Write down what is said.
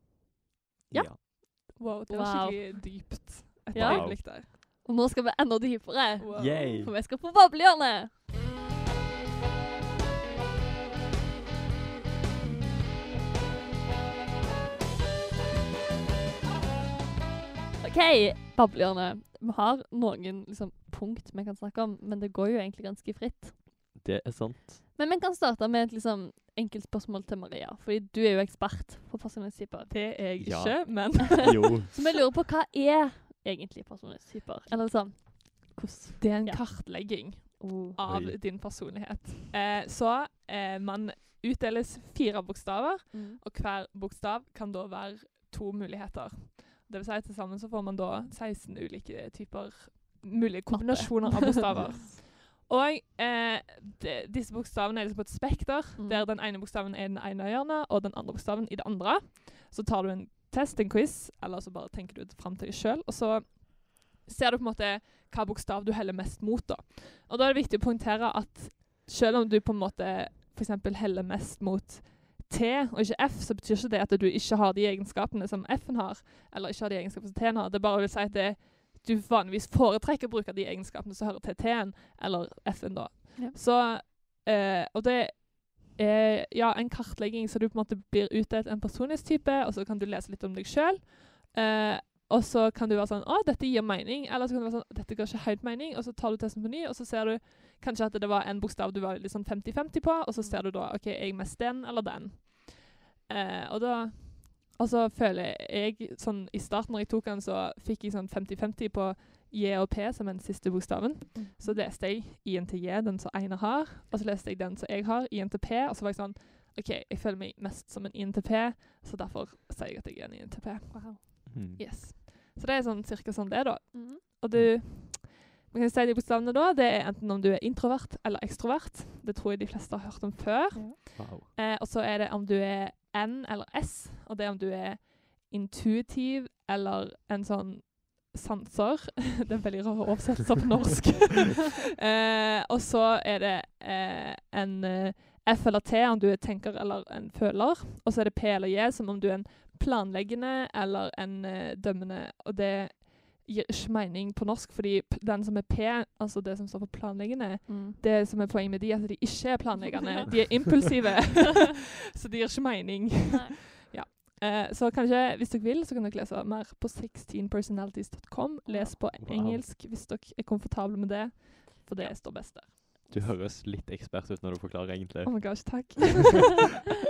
Ja. Wow, det var Wow. skikkelig dypt. Et Ja. øyeblikk der. Og nå skal vi enda dypere, Wow. Yay. for vi skal på boblehjørnet! OK, boblehjørnet. Vi har noen liksom, punkt vi kan snakke om, men det går jo egentlig ganske fritt. Det er sant. Men vi kan starte med et liksom, enkelt spørsmål til Maria, fordi du er jo ekspert på personlighetstyper. Det er jeg Ja. ikke, men Jo. Så vi lurer på hva er egentlig personlighetstyper? Eller liksom hvordan det er en Ja. kartlegging. oh. av Oi. din personlighet. Eh, så eh, man utdeles fire bokstaver, mm. og hver bokstav kan da være to muligheter. Det vil si at til sammen så får man da 16 ulike typer mulige kombinasjoner av bokstaver. Og eh, de, disse bokstavene er liksom på et spekter, Mm. der den ene bokstaven er i den ene hjørnet, og den andre bokstaven i det andre. Så tar du en test, en quiz, eller så bare tenker du det fram til deg sjøl, og så ser du på en måte hva bokstav du heller mest mot, da. Og da er det viktig å poengtere at selv om du på en måte f.eks. heller mest mot T og ikke F, så betyr ikke det at du ikke har de egenskapene som F-en har, eller ikke har de egenskapene som T-en har. Det bare vil si at det, du vanligvis foretrekker å bruke de egenskapene som hører til T-en, eller F-en, da. Ja. Så eh, Og det er ja, en kartlegging, så du på en måte blir utdelt en personlighetstype, og så kan du lese litt om deg sjøl. Eh, og så kan du være sånn 'Å, dette gir mening.' Eller så kan du være sånn 'Dette ga ikke helt mening.' Og så tar du testen på ny, og så ser du kanskje at det var en bokstav du var litt sånn 50-50 på, og så ser du da 'OK, er jeg mest den eller den?' Eh, og da Og så føler jeg sånn I starten når jeg tok den, så fikk jeg sånn 50-50 på J og P som den siste bokstaven. Så leste jeg I-en til J, den som Einar har, og så leste jeg den som jeg har, I-en til P, og så var jeg sånn OK, jeg føler meg mest som en INTP, så derfor sier jeg at jeg er en INTP. Wow. Mm. Yes. Så det er sånn cirka sånn det er, da. Mhm. Og du Man kan si de bokstavene da, det er enten om du er introvert eller ekstrovert. Det tror jeg de fleste har hørt om før. Wow. Eh, og så er det om du er N eller S, og det er om du er intuitiv eller en sånn sanser. det er veldig rare oversettelser sånn på norsk. eh, og så er det eh, en eh, F eller T om du er tenker eller en føler. Og så er det P eller J som om du er en planleggende eller en eh, dømmende. Og det gir ikke mening på norsk, fordi p- den som er P, altså det som står for planleggende, Mm. det som er poenget med de, er at de ikke er planleggende. De er impulsive. så de gir ikke mening. Nei. Eh, så kanskje, hvis dere vil, så kan dere lese mer på 16personalities.com. Les på Wow. engelsk hvis dere er komfortable med det, for det står best der. Du høres litt ekspert ut når du forklarer, egentlig. Oh my gosh, takk.